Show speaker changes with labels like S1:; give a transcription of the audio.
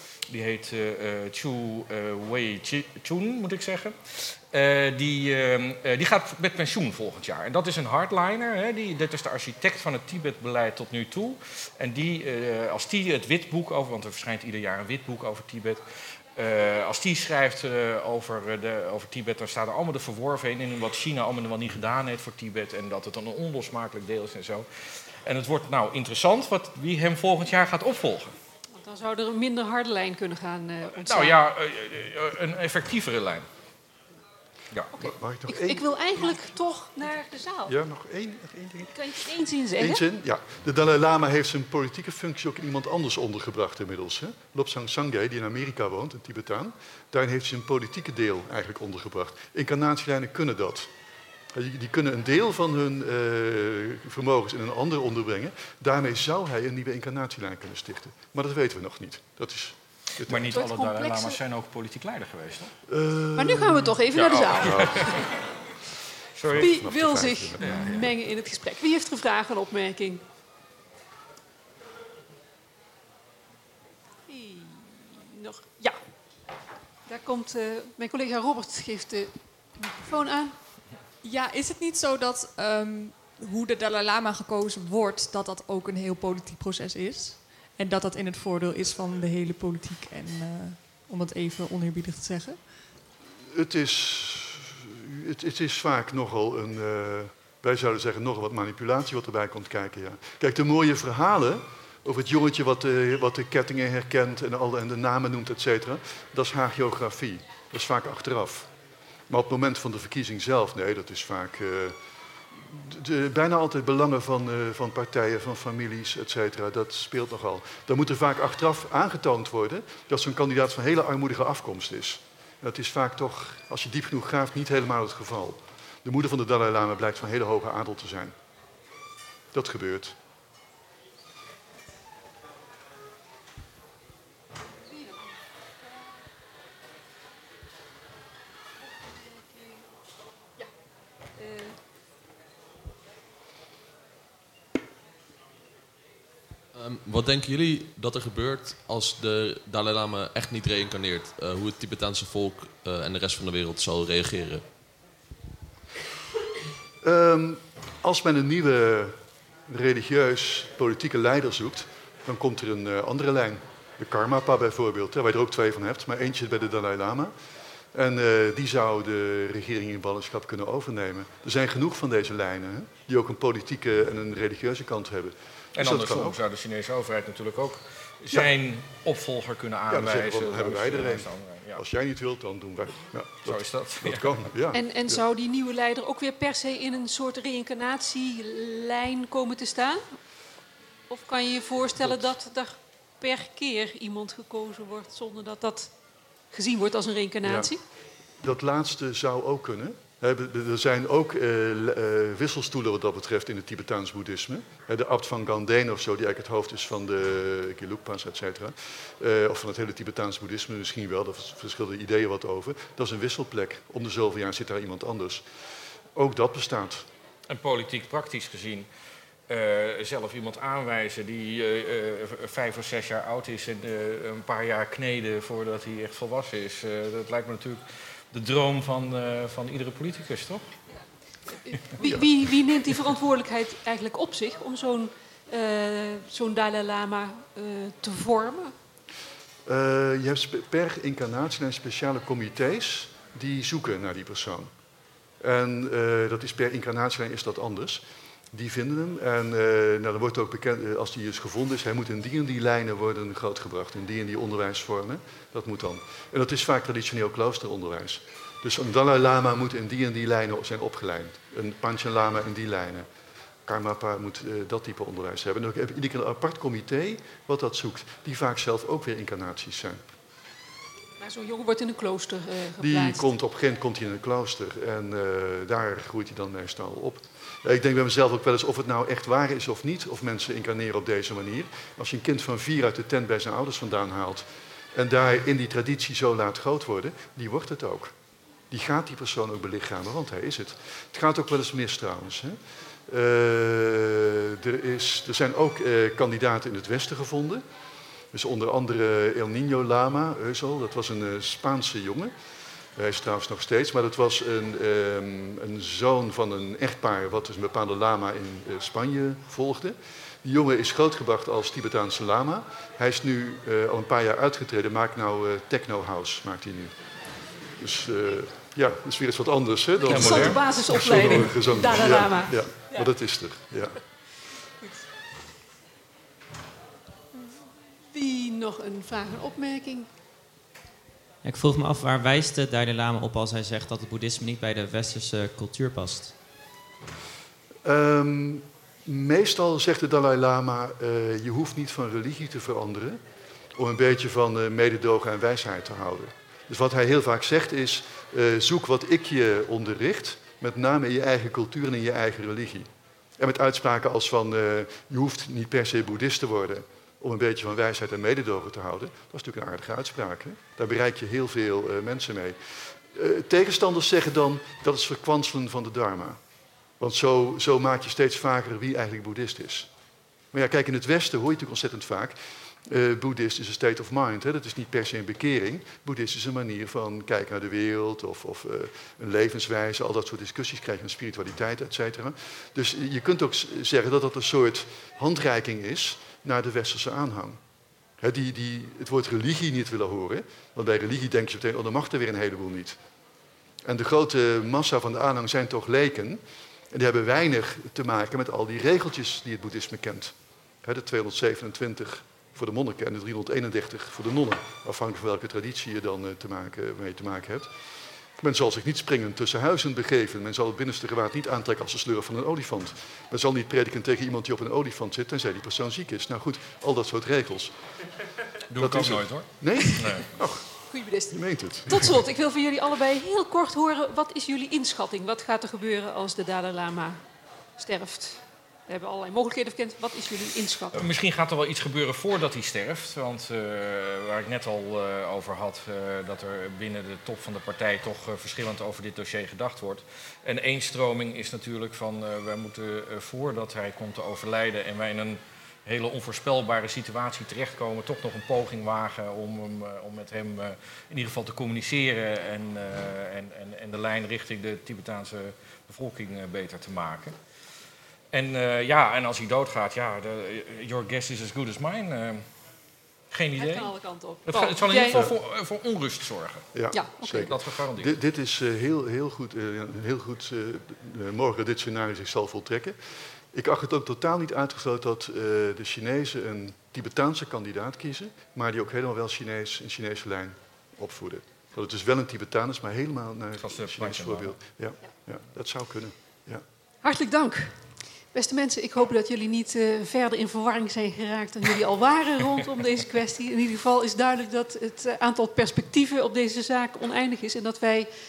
S1: die heet uh, Chu uh, Wei-chun, moet ik zeggen. Die, die gaat met pensioen volgend jaar. En dat is een hardliner. Hè, die, is de architect van het Tibet-beleid tot nu toe. En die, als die het witboek over... want er verschijnt ieder jaar een witboek over Tibet... als die schrijft over, de, over Tibet, dan staat er allemaal de verworven in... wat China allemaal wel niet gedaan heeft voor Tibet... en dat het een onlosmakelijk deel is en zo. En het wordt nou interessant wat, wie hem volgend jaar gaat opvolgen.
S2: Dan zou er een minder harde lijn kunnen gaan uh, ontstaan.
S1: Nou ja, een effectievere lijn.
S2: Ja. Okay. Ik, ik, ik, wil eigenlijk toch naar de zaal.
S3: Ja, nog één, nog één ding.
S2: Kan je één zin zeggen?
S3: Eén zin, ja. De Dalai Lama heeft zijn politieke functie ook in iemand anders ondergebracht inmiddels. Hè? Lobsang Sangay, die in Amerika woont, een Tibetaan. Daarin heeft hij zijn politieke deel eigenlijk ondergebracht. Incarnatielijnen kunnen dat. Die kunnen een deel van hun uh, vermogens in een ander onderbrengen. Daarmee zou hij een nieuwe incarnatielijn kunnen stichten. Maar dat weten we nog niet. Dat is
S1: maar niet alle Dalai Lama's zijn ook politiek leider geweest, toch?
S2: Uh, maar nu gaan we toch even ja, naar de zaal. Oh, Sorry. Wie wil zich mengen in het gesprek? Wie heeft gevraagd een opmerking? Nog, ja. Daar komt uh, mijn collega Robert geeft de microfoon aan.
S4: Ja, is het niet zo dat um, hoe de Dalai Lama gekozen wordt, dat dat ook een heel politiek proces is? En dat dat in het voordeel is van de hele politiek en uh, om het even oneerbiedig te zeggen?
S3: Het is, het, het is vaak nogal een, uh, wij zouden zeggen, nogal wat manipulatie wat erbij komt kijken. Ja. Kijk, de mooie verhalen over het jongetje wat de, wat de kettingen herkent en, al, en de namen noemt, et cetera, dat is hagiografie. Dat is vaak achteraf. Maar op het moment van de verkiezing zelf, nee, dat is vaak de, bijna altijd belangen van, uh, van partijen, van families, et cetera. Dat speelt nogal. Dan moet er vaak achteraf aangetoond worden dat zo'n kandidaat van hele armoedige afkomst is. Dat is vaak toch, als je diep genoeg graaft, niet helemaal het geval. De moeder van de Dalai Lama blijkt van hele hoge adel te zijn. Dat gebeurt.
S5: Wat denken jullie dat er gebeurt als de Dalai Lama echt niet reïncarneert? Uh, hoe het Tibetaanse volk uh, en de rest van de wereld zal reageren?
S3: Um, als men een nieuwe religieus politieke leider zoekt, dan komt er een uh, andere lijn. De Karmapa bijvoorbeeld, waar je er ook twee van hebt, maar eentje bij de Dalai Lama. En die zou de regering in ballingschap kunnen overnemen. Er zijn genoeg van deze lijnen, hè, die ook een politieke en een religieuze kant hebben.
S1: En dus andersom zou de Chinese overheid natuurlijk ook zijn opvolger kunnen aanwijzen. Ja,
S3: dan, hebben wij er een. Als jij niet wilt, dan doen wij.
S1: Ja, Zo is dat.
S3: Dat kan, ja.
S2: En, en zou die nieuwe leider ook weer per se in een soort reïncarnatielijn komen te staan? Of kan je je voorstellen dat, dat er per keer iemand gekozen wordt zonder dat dat gezien wordt als een reïncarnatie?
S3: Dat laatste zou ook kunnen. Er zijn ook uh, uh, wisselstoelen wat dat betreft in het Tibetaans boeddhisme. De abt van Ganden of zo, die eigenlijk het hoofd is van de Gelugpas, et cetera. Uh, of van het hele Tibetaans boeddhisme misschien wel, daar verschillende ideeën wat over. Dat is een wisselplek. Om de zoveel jaar zit daar iemand anders. Ook dat bestaat.
S1: En politiek praktisch gezien zelf iemand aanwijzen die vijf of zes jaar oud is en een paar jaar kneden voordat hij echt volwassen is. dat lijkt me natuurlijk de droom van, van iedere politicus, toch?
S2: Wie, wie, wie, neemt die verantwoordelijkheid eigenlijk op zich om zo'n zo'n Dalai Lama te vormen?
S3: je hebt per incarnatie en speciale comité's die zoeken naar die persoon. En dat is per incarnatie is dat anders die vinden hem. En uh, nou, dan wordt ook bekend, uh, als die is gevonden is, hij moet in die en die lijnen worden grootgebracht, in die en die onderwijsvormen. Dat moet dan. En dat is vaak traditioneel kloosteronderwijs. Dus een Dalai Lama moet in die en die lijnen zijn opgeleid. Een Panchen Lama in die lijnen. Karmapa moet uh, dat type onderwijs hebben. En dan heb je iedere keer een apart comité wat dat zoekt, die vaak zelf ook weer incarnaties zijn.
S2: Maar zo'n jongen wordt in een klooster geplaatst?
S3: Die komt op moment komt hij in een klooster en daar groeit hij dan meestal op. Ik denk bij mezelf ook wel eens of het nou echt waar is of niet, of mensen incarneren op deze manier. Als je een kind van vier uit de tent bij zijn ouders vandaan haalt en daar in die traditie zo laat groot worden, die wordt het ook. Die gaat die persoon ook belichamen, want hij is het. Het gaat ook wel eens mis trouwens. Hè. Uh, er, is, er zijn ook uh, kandidaten in het Westen gevonden. Dus onder andere El Niño Lama, Eusel, dat was een Spaanse jongen. Hij is trouwens nog steeds, maar dat was een, um, een zoon van een echtpaar wat dus een bepaalde lama in uh, Spanje volgde. Die jongen is grootgebracht als Tibetaanse lama. Hij is nu uh, al een paar jaar uitgetreden, maakt nou uh, techno house, maakt hij nu. Dus ja, dat is weer eens wat anders. Hè,
S2: dan basisopleiding, Dalai Lama.
S3: Ja, ja, ja, maar dat is er, ja.
S2: Wie nog een vraag en opmerking?
S6: Ik vroeg me af, waar wijst de Dalai Lama op als hij zegt dat het boeddhisme niet bij de westerse cultuur past?
S3: Um, meestal zegt de Dalai Lama, uh, je hoeft niet van religie te veranderen om een beetje van uh, mededogen en wijsheid te houden. Dus wat hij heel vaak zegt is, uh, zoek wat ik je onderricht, met name in je eigen cultuur en in je eigen religie. En met uitspraken als van, je hoeft niet per se boeddhist te worden om een beetje van wijsheid en mededogen te houden. Dat is natuurlijk een aardige uitspraak. Hè? Daar bereik je heel veel uh, mensen mee. Uh, tegenstanders zeggen dan dat is verkwanselen van de dharma. Want zo, zo maak je steeds vaker wie eigenlijk boeddhist is. Maar ja, kijk, in het Westen hoor je natuurlijk ontzettend vaak... Uh, boeddhist is een state of mind. Hè? Dat is niet per se een bekering. Boeddhist is een manier van kijken naar de wereld of, of een levenswijze. Al dat soort discussies krijgen, een spiritualiteit, et cetera. Dus je kunt ook zeggen dat dat een soort handreiking is naar de westerse aanhang. Die, die het woord religie niet willen horen. Want bij religie denk je meteen, oh, dan mag er weer een heleboel niet. En de grote massa van de aanhang zijn toch leken. En die hebben weinig te maken met al die regeltjes die het boeddhisme kent. De 227 voor de monniken en de 331 voor de nonnen. Afhankelijk van welke traditie je dan uh, te maken, mee te maken hebt. Men zal zich niet springend tussen huizen begeven. Men zal het binnenste gewaad niet aantrekken als de sleur van een olifant. Men zal niet prediken tegen iemand die op een olifant zit, tenzij die persoon ziek is. Nou goed, al dat soort regels.
S1: Doe dat ik ook nooit hoor.
S3: Nee? Nee.
S2: Och.
S3: Je meent het.
S2: Tot slot, ik wil van jullie allebei heel kort horen. Wat is jullie inschatting? Wat gaat er gebeuren als de Dalai Lama sterft? We hebben allerlei mogelijkheden bekend. Wat is jullie inschatting?
S1: Uh, misschien gaat er wel iets gebeuren voordat hij sterft. Want uh, waar ik net al uh, over had, dat er binnen de top van de partij toch verschillend over dit dossier gedacht wordt. En één stroming is natuurlijk van wij moeten voordat hij komt te overlijden en wij in een hele onvoorspelbare situatie terechtkomen, toch nog een poging wagen om, om met hem in ieder geval te communiceren en, en, en, en de lijn richting de Tibetaanse bevolking beter te maken. En uh, ja, en als hij doodgaat, ja, de, your guess is as good as mine. Uh, geen idee.
S2: Het kan alle kanten op.
S1: Het, Paul, het zal in ieder geval voor, voor, onrust zorgen.
S3: Ja, ja
S1: zeker. Dat gegarandeerd.
S3: Dit, dit is uh, heel, heel goed. heel goed morgen dit scenario zich zal voltrekken. Ik acht het ook totaal niet uitgesloten dat de Chinezen een Tibetaanse kandidaat kiezen, maar die ook helemaal wel Chinees, een Chinese lijn opvoeden. Dat het dus wel een Tibetaan is, maar helemaal naar het Chinese voorbeeld. Ja, ja, dat zou kunnen. Ja.
S2: Hartelijk dank. Beste mensen, ik hoop dat jullie niet uh, verder in verwarring zijn geraakt dan jullie al waren rondom deze kwestie. In ieder geval is duidelijk dat het aantal perspectieven op deze zaak oneindig is en dat wij